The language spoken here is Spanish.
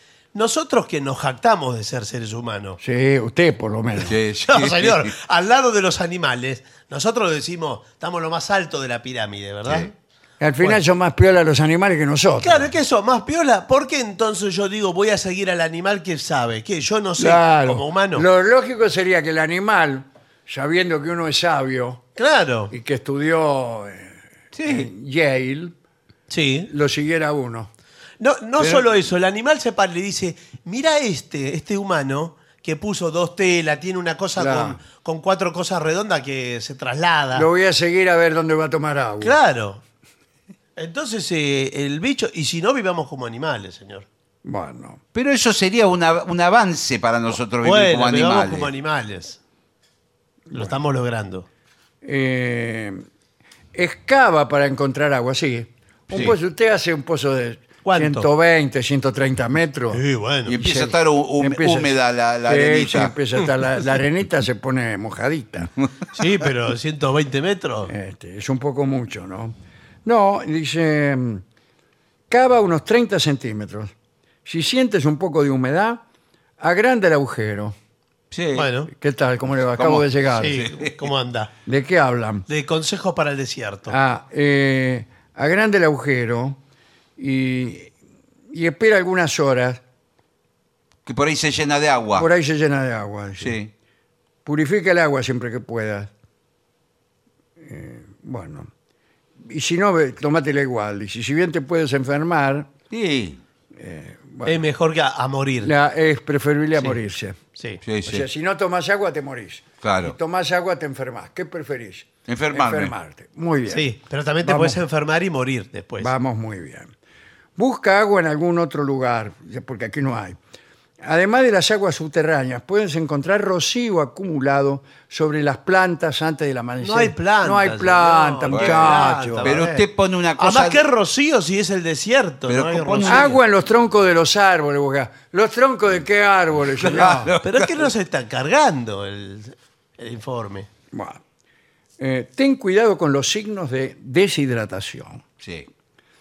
Nosotros que nos jactamos de ser seres humanos, Sí, usted por lo menos. No, señor, al lado de los animales, nosotros decimos, estamos lo más alto de la pirámide, ¿verdad? Sí. Al final Bueno. son más piola los animales que nosotros. Claro, es que eso, más piola, ¿por qué entonces yo digo voy a seguir al animal que sabe? Que yo no sé, Claro. como humano. Lo lógico sería que el animal, sabiendo que uno es sabio Claro, y que estudió eh, Sí. en Yale, sí. lo siguiera uno. No, no solo eso, el animal se para y le dice, mira este, este humano que puso dos telas, tiene una cosa Claro. con, con cuatro cosas redondas que se Ah. traslada. Lo voy a seguir a ver dónde va a tomar agua. Claro. Entonces eh, el bicho, y si no vivamos como animales, señor. Bueno, Pero eso sería una- un avance para nosotros vivir Bueno, como vivamos animales. como animales. Lo estamos logrando. eh, excava para encontrar agua, sí. Un Sí. pozo, usted hace un pozo de ¿Cuánto? 120, 130 metros. Sí, bueno. Y empieza se- a estar hu- hum- empieza- húmeda la, la Sí, sí, arenita. empieza a estar la, la arenita se pone mojadita. Sí, pero 120 metros. Este, es un poco mucho, ¿no? No, dice, mm, cava unos 30 centímetros. Si sientes un poco de humedad, agranda el agujero. Sí. Bueno, ¿Qué tal? ¿Cómo le va? Acabo ¿Cómo? de llegar. sí, ¿cómo anda? ¿De qué hablan? De consejos para el desierto. Ah, eh, agranda el agujero y, y espera algunas horas. Que por ahí se llena de agua. Por ahí se llena de agua. dice. Sí. Purifica el agua siempre que puedas. Eh, bueno. Y si no, ve- tómatela igual. Dice, si bien te puedes enfermar, Sí. es mejor que a, a morir. La- es preferible a morirse. Sí. Sí, O sí. sea, si no tomás agua, te morís. Claro. Si tomás agua, te enfermas. ¿Qué preferís? Enfermarme. Enfermarte. Muy bien. Sí, pues. pero también te Vamos. puedes enfermar y morir después. Vamos muy bien. Busca agua en algún otro lugar, ya porque aquí no hay. Además de las aguas subterráneas, puedes encontrar rocío acumulado sobre las plantas antes del amanecer. No hay planta. No hay señor, planta, no hay muchacho. eh. planta, Pero Barret. usted pone una cosa- Además, ¿qué rocío si es el desierto? Pero no hay pone- rocío. Agua en los troncos de los árboles, busca. ¿Los troncos de qué árboles? señor? Claro. Pero es que no se está cargando el, el informe. Bueno. Eh, ten cuidado con los signos de deshidratación. Sí.